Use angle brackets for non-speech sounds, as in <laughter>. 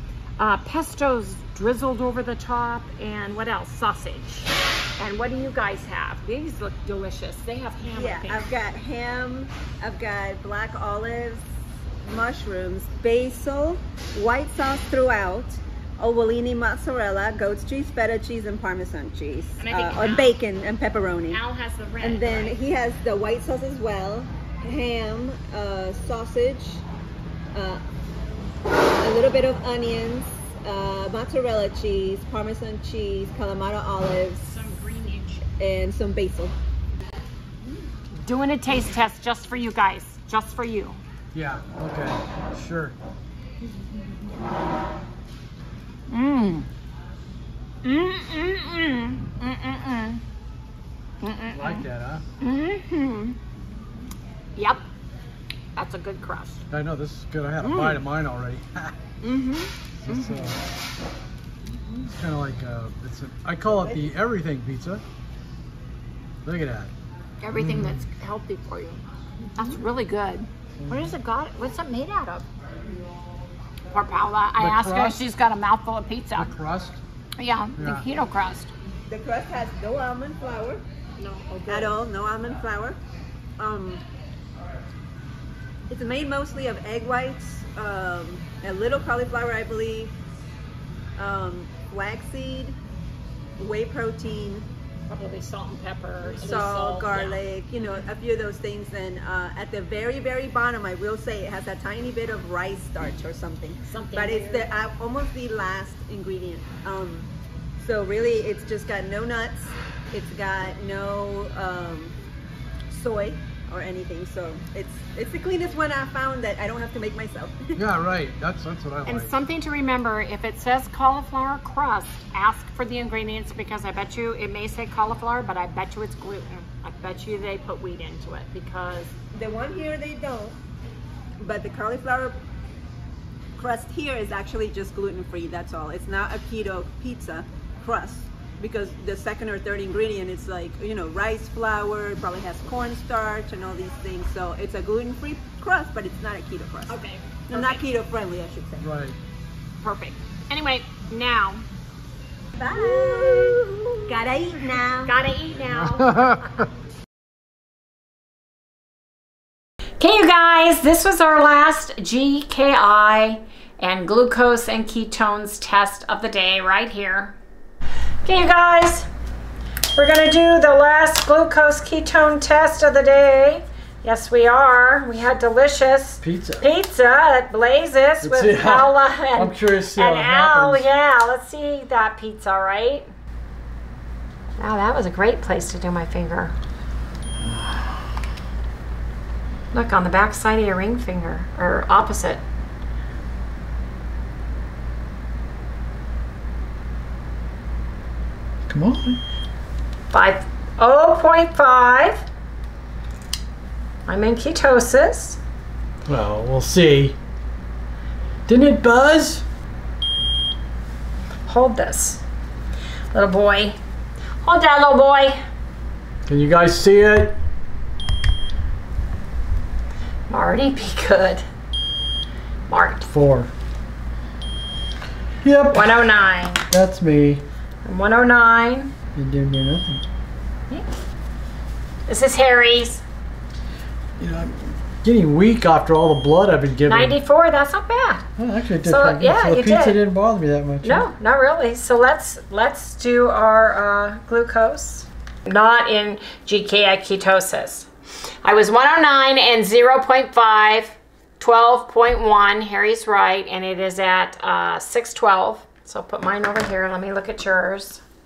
uh, pesto's drizzled over the top, and what else? Sausage. And what do you guys have? These look delicious. They have ham. Yeah. I've got ham, I've got black olives, mushrooms, basil, white sauce throughout, ovolini mozzarella, goat's cheese, feta cheese, and parmesan cheese. And uh, or Al- bacon and pepperoni. Al has the red. and then right? he has the white sauce as well, ham, uh, sausage, uh, a little bit of onions, uh, mozzarella cheese, parmesan cheese, Kalamata olives, some green inch. and some basil. Doing a taste test just for you guys, just for you. Yeah. Okay. Sure. Mmm. Mmm, mm, mm. Mm, mm, mm. Mm, mm, Like that, huh? mm. Yep. That's a good crust. I know this is good. I had a Mm. bite of mine already. <laughs> Mm-hmm. It's, uh, it's kind of like uh, it's. A, I call it the everything pizza. Look at that. Everything that's healthy for you. That's really good. What is it got? What's it made out of? Poor Paula. I The asked her. crust? She's got a mouthful of pizza. The crust. Yeah, Yeah. the keto crust. The crust has no almond flour No, Okay. at all, no almond flour. Um, it's made mostly of egg whites, um, a little cauliflower, I believe, um, flaxseed, whey protein, Probably salt and pepper. salt, garlic, you know, a few of those things. And uh, at the very, very bottom, I will say it has a tiny bit of rice starch or something. Something But it's weird. the uh, almost the last ingredient. Um, so really, it's just got no nuts. It's got no um, soy or anything. So it's it's the cleanest one I found that I don't have to make myself. <laughs> Yeah, right. That's that's what I And like. And something to remember, if it says cauliflower crust, ask for the ingredients because I bet you it may say cauliflower, but I bet you it's gluten. I bet you they put wheat into it because The one here they don't, but the cauliflower crust here is actually just gluten free. That's all. It's not a keto pizza crust because the second or third ingredient is like you know rice flour. It probably has cornstarch and all these things. So it's a gluten free crust, but it's not a keto crust. okay, And not keto friendly, I should say. right. perfect. Anyway, now Bye. Gotta eat now. gotta eat now. <laughs> Okay, you guys, this was our last GKI and glucose and ketones test of the day right here. Okay, you guys, we're gonna do the last glucose ketone test of the day. Yes, we are. We had delicious Pizza. pizza at Blazes with Paula and, I'm curious to see and Al. happens. Yeah, let's see that pizza, right? Wow, that was a great place to do my finger. Look on the back side of your ring finger, or opposite. Come on. Five, 0.5. I'm in ketosis. Well, we'll see. Didn't it buzz? Hold this, little boy. Hold that, little boy. Can you guys see it? Marty, be good. Mart, Four. Yep. 109. That's me. I'm 109. You didn't do nothing. This is Harry's. You know, I'm getting weak after all the blood I've been given. 94. That's not bad. Oh, actually, it did. So, yeah, so the you pizza did. didn't bother me that much. No, not really. So let's let's do our uh, glucose. Not in GKI ketosis. I was 109 and 0.5, 12.1. Harry's right, and it is at uh, 612. So I'll put mine over here. Let me look at yours.